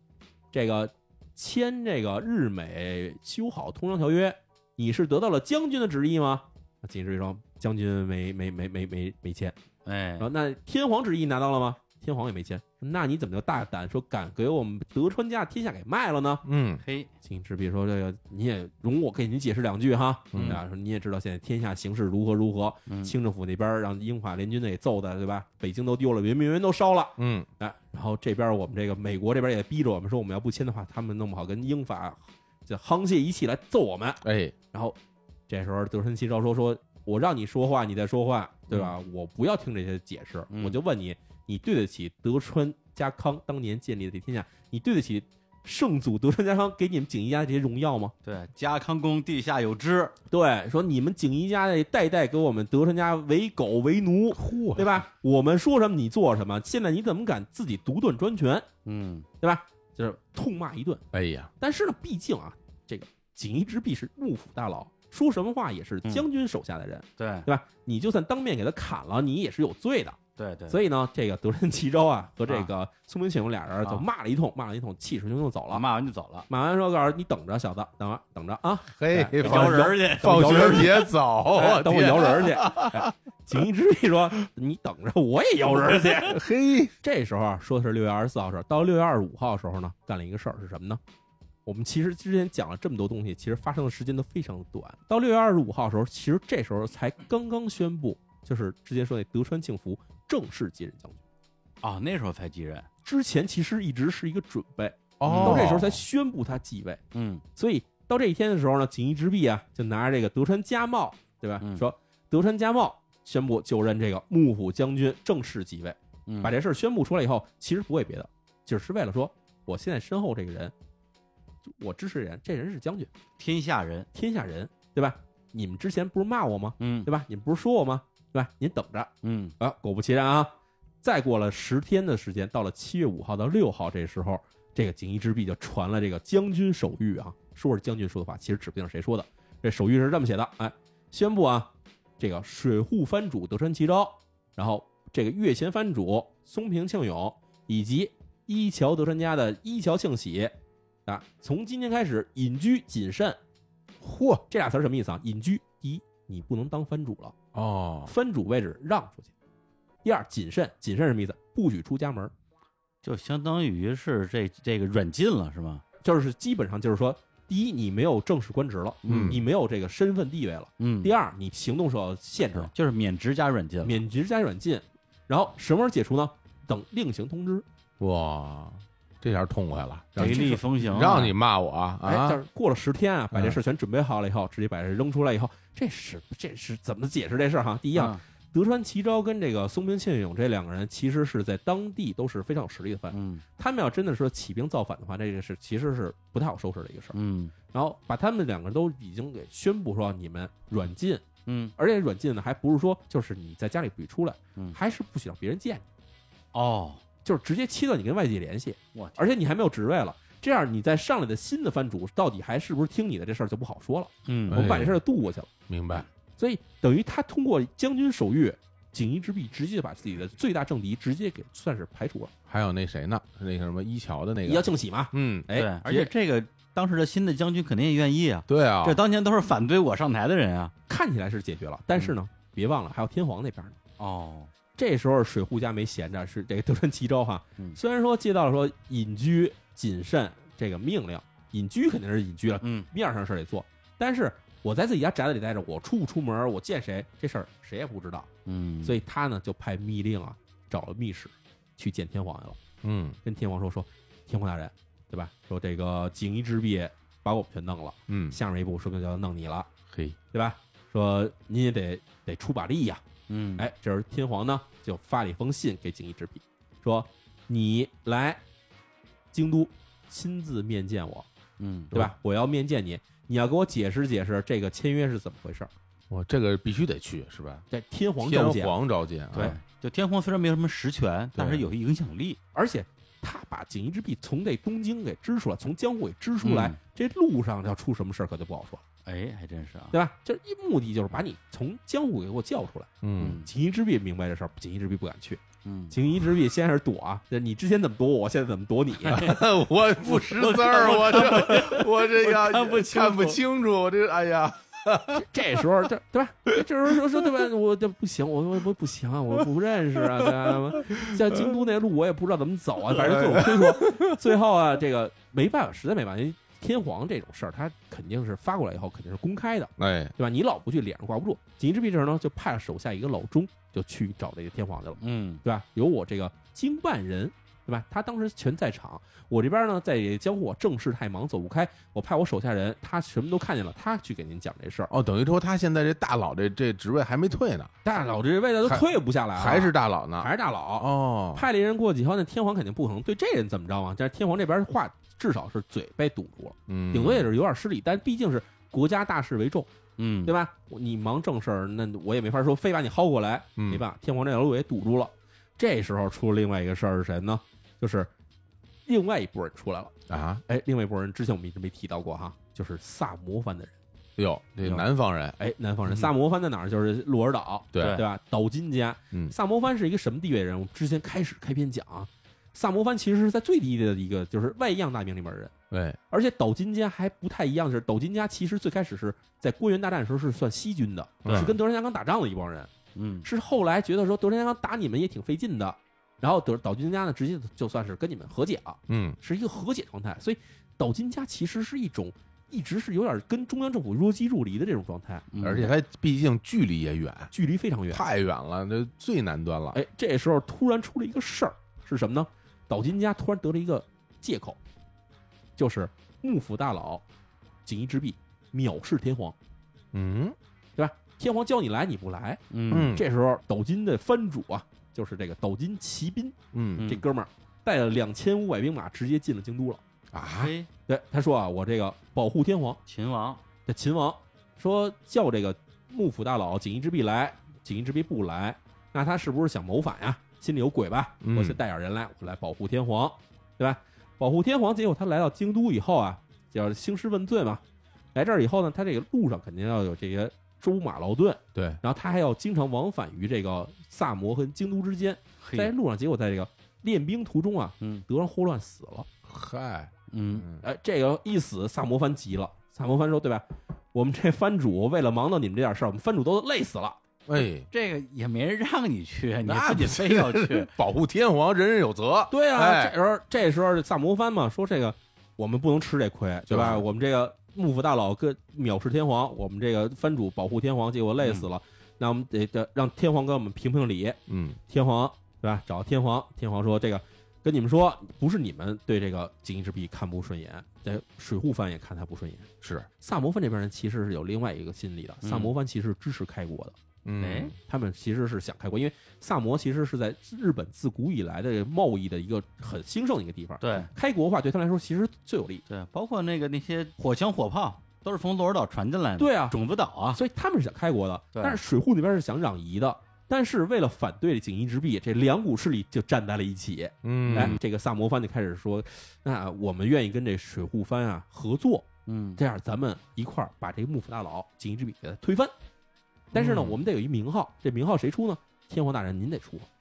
这个签这个日美修好通商条约，你是得到了将军的旨意吗？锦衣之弊说，将军没没没没没没签。哎然，后那天皇旨意拿到了吗？天皇也没签。那你怎么就大胆说敢给我们德川家天下给卖了呢？嗯嘿，锦衣之弊说，这个你也容我给您解释两句哈。嗯啊，说你也知道现在天下形势如何如何，嗯清政府那边让英法联军给揍的，对吧？北京都丢了，圆明园都烧了。嗯哎，然后这边我们这个美国这边也逼着我们说，我们要不签的话，他们弄不好跟英法这沆瀣一气来揍我们。哎然后这时候德川齐昭说：“说我让你说话，你再说话，对吧？我不要听这些解释，嗯我就问你，你对得起德川家康当年建立的这天下？你对得起圣祖德川家康给你们锦衣家的这些荣耀吗？”对，家康宫地下有知，对，说你们锦衣家的代代给我们德川家为狗为奴，嚯对吧？我们说什么你做什么，现在你怎么敢自己独断专权，嗯，对吧？就是痛骂一顿。哎呀但是呢，毕竟啊，这个锦衣之弊是幕府大佬，说什么话也嗯是将军手下的人，对对吧？你就算当面给他砍了，你也是有罪的。对对，所以呢，这个德川齐昭啊和这啊个松平信勇俩人就啊骂了一通，骂了一通，气势汹汹就走老了。骂完就走了，骂完说：“告诉你等着，小子，等着等着啊，嘿哎，放摇人儿去，放摇人学儿别走，哎我等我哦天啊摇人儿去。哎”锦衣之弊说：“你等着，我也摇人儿去。 嘿，”这时候啊，说的是六月二十四号事儿，到六月二十五号的时候呢，干了一个事儿是什么呢？我们其实之前讲了这么多东西，其实发生的时间都非常短。到六月二十五号的时候，其实这时候才刚刚宣布，就是之前说那德川庆福正式继任将军。哦，那时候才继任，之前其实一直是一个准备，哦，到这时候才宣布他继位。嗯所以到这一天的时候呢，锦衣之弊啊，就拿着这个德川家茂，对吧？嗯说德川家茂宣布就任这个幕府将军，正式继位。嗯，把这事儿宣布出来以后，其实不为别的，只是为了说，我现在身后这个人，我支持的人，这人是将军，天下人，天下人，对吧？你们之前不是骂我吗？嗯对吧？你们不是说我吗？对吧？您等着嗯啊！果不其然啊，再过了十天的时间，到了七月五号到六号这时候，这个锦衣之弊就传了这个将军手谕啊，说是将军说的话，其实指不定是谁说的。这手谕是这么写的，哎，宣布啊，这个水户藩主德川齐昭，然后这个越前藩主松平庆永以及一桥德川家的一桥庆喜，啊，从今天开始隐居谨慎，嚯这俩词儿什么意思啊？隐居，第一，你不能当藩主了，哦，藩主位置让出去；第二，谨慎，谨慎什么意思？不许出家门儿，就相当于是这这个软禁了，是吗？就是基本上就是说，第一，你没有正式官职了，嗯你没有这个身份地位了；嗯，第二，你行动受到限制了，就是免职加软禁嗯了。免职加软禁。然后什么时候解除呢？等另行通知。哇，这下痛快了，让雷厉风行啊，让你骂我啊哎，但啊！是过了十天啊，把这事儿全准备好了以后，直接把这扔出来以后，这是这是怎么解释这事儿哈？第一啊，嗯啊，德川齐昭跟这个松平信勇这两个人，其实是在当地都是非常有实力的藩。嗯他们要真的说起兵造反的话，这个是其实是不太好收拾的一个事儿。嗯然后把他们两个都已经给宣布说你们软禁，嗯，而且软禁呢还不是说就是你在家里不许出来嗯，还是不许让别人见你，哦，就是直接切断你跟外界联系我。而且你还没有职位了，这样你再上来的新的藩主到底还是不是听你的这事儿就不好说了。嗯我们把这事儿渡过去了。明白，所以等于他通过将军手谕、锦衣之弊，直接把自己的最大政敌直接给算是排除了。还有那谁呢？那个什么一桥的那要个，庆喜嘛，嗯，哎对，，而且这个当时的新的将军肯定也愿意啊，对啊，这当年都是反对我上台的人啊。看起来是解决了，但嗯是呢，别忘了还有天皇那边呢。哦，这时候水户家没闲着，是这个德川齐昭哈嗯。虽然说接到了说隐居谨慎这个命令，隐居肯定是隐居了，嗯，面上的事儿得做，但是我在自己家宅子里待着，我出不出门，我见谁这事儿谁也不知道，嗯，所以以他呢就派密令啊找了密使去见天皇去了。嗯跟天皇说说，天皇大人，对吧？说这个锦衣之弊把我们全弄了，嗯，下面一步说不定就要弄你了，嘿，对吧？说您也得得出把力呀、嗯，哎，这时候天皇呢就发了一封信给锦衣之弊，说你来京都亲自面见我，嗯，对吧？我要面见你，你要给我解释解释这个签约是怎么回事儿。我这个必须得去是吧？这天皇天召见，皇召见，对啊，就天皇虽然没有什么实权，但是有影响力。而且他把锦衣之弊从这东京给支出来，从江户给支出来，嗯这路上要出什么事儿可就不好说了。哎，还真是啊。对吧？就是一目的就是把你从江户给我叫出来。嗯，锦衣之弊明白这事儿，锦衣之弊不敢去。嗯，锦衣之弊先是躲啊，这你之前怎么躲我，我现在怎么躲你？啊 我不识字儿，我这我这个看不清楚看不清楚，我这哎呀，这时候这对吧？这时候说说对吧？我这不行，我我我不行啊，我不认识啊，对 吧？像京都那路我也不知道怎么走 啊，反正各种推脱。最后啊，这个没办法，实在没办法，因为天皇这种事儿，他肯定是发过来以后肯定是公开的，哎，对吧？你老不去，脸上挂不住。锦衣之弊这时候呢，就派了手下一个老钟，就去找这个天皇去了。嗯对吧？有我这个经办人，对吧？他当时全在场，我这边呢在江户，我正事太忙走不开，我派我手下人，他什么都看见了，他去给您讲这事儿。哦，等于说他现在这大佬这这职位还没退呢，大佬这位置都还退不下来了，还是大佬呢，啊还是大佬。哦，派了一人过去以后，那天皇肯定不可能对这人怎么着啊？但是天皇这边话至少是嘴被堵住了，嗯，顶多也是有点失礼，但毕竟是国家大事为重，嗯，对吧？我你忙正事儿，那我也没法说非把你薅过来，嗯没办法，天皇这条路也堵住了。这时候出了另外一个事儿是谁呢？就是另外一拨人出来了。啊，哎，另外一拨人之前我们一直没提到过哈，就是萨摩藩的人。哟，这哟南方人，哎，南方人，嗯萨摩藩在哪儿？就是鹿儿岛，对对吧？岛津家。嗯萨摩藩是一个什么地位的人？我们之前开始开篇讲啊，萨摩藩其实是在最低的一个，就是外样大名里面的人。对，而且岛津家还不太一样，就是岛津家其实最开始是在关原大战的时候是算西军的，对是跟德川家康打仗的一帮人。嗯是后来觉得说德川家康打你们也挺费劲的，然后德岛津家呢直接就算是跟你们和解了，嗯，是一个和解状态。所以岛津家其实是一种一直是有点跟中央政府若即若离的这种状态，嗯而且他毕竟距离也远，距离非常远。太远了，这最南端了，哎，这时候突然出了一个事儿，是什么呢？岛津家突然得了一个借口，就是幕府大佬锦衣之弊藐视天皇，嗯对吧？天皇叫你来你不来，嗯这时候岛津的藩主啊，就是这个岛津骑兵嗯这哥们儿带了两千五百兵马直接进了京都了。啊，哎，对，他说啊，我这个保护天皇，秦王，这秦王说叫这个幕府大佬锦衣之弊来，锦衣之弊不来，那他是不是想谋反呀？心里有鬼吧？嗯我先带点人来，我来保护天皇，对吧？保护天皇，结果他来到京都以后啊，叫兴师问罪嘛。来这儿以后呢，他这个路上肯定要有这些舟马劳顿，对，然后他还要经常往返于这个萨摩和京都之间，在嘿，路上，结果在这个练兵途中啊，嗯德川霍乱死了。嗨，嗯，哎，这个一死，萨摩藩急了。萨摩藩说：“对吧？ 我们这藩主为了忙到你们这点事儿，我们藩主都累死了。哎，这个也没人让你 去，你那自己非要去，保护天皇，人人有责。对啊，哎这时候这时候萨摩藩嘛，说这个我们不能吃这亏，对吧？就是我们这个幕府大佬跟藐视天皇，我们这个藩主保护天皇，结果累死了。那我们得得让天皇给我们评评理。嗯，天皇对吧？找天皇，天皇说这个跟你们说，不是你们对这个锦衣之弊看不顺眼，这水户藩也看他不顺眼。是，萨摩藩这边人其实是有另外一个心理的，嗯萨摩藩其实支持开国的，哎嗯，他们其实是想开国，因为萨摩其实是在日本自古以来的贸易的一个很兴盛的一个地方，对开国化对他们来说其实最有利。对，包括那个那些火枪火炮都是从鹿儿岛传进来的，对啊，种子岛啊，所以他们是想开国的，嗯对但是水户那边是想攘夷的。但是为了反对锦衣之弊，这两股势力就站在了一起。嗯，哎，这个萨摩藩就开始说，那我们愿意跟这水户藩啊合作，嗯，这样咱们一块儿把这个幕府大佬锦衣之笔给他推翻。但是呢，嗯我们得有一名号，这名号谁出呢？天皇大人您得出。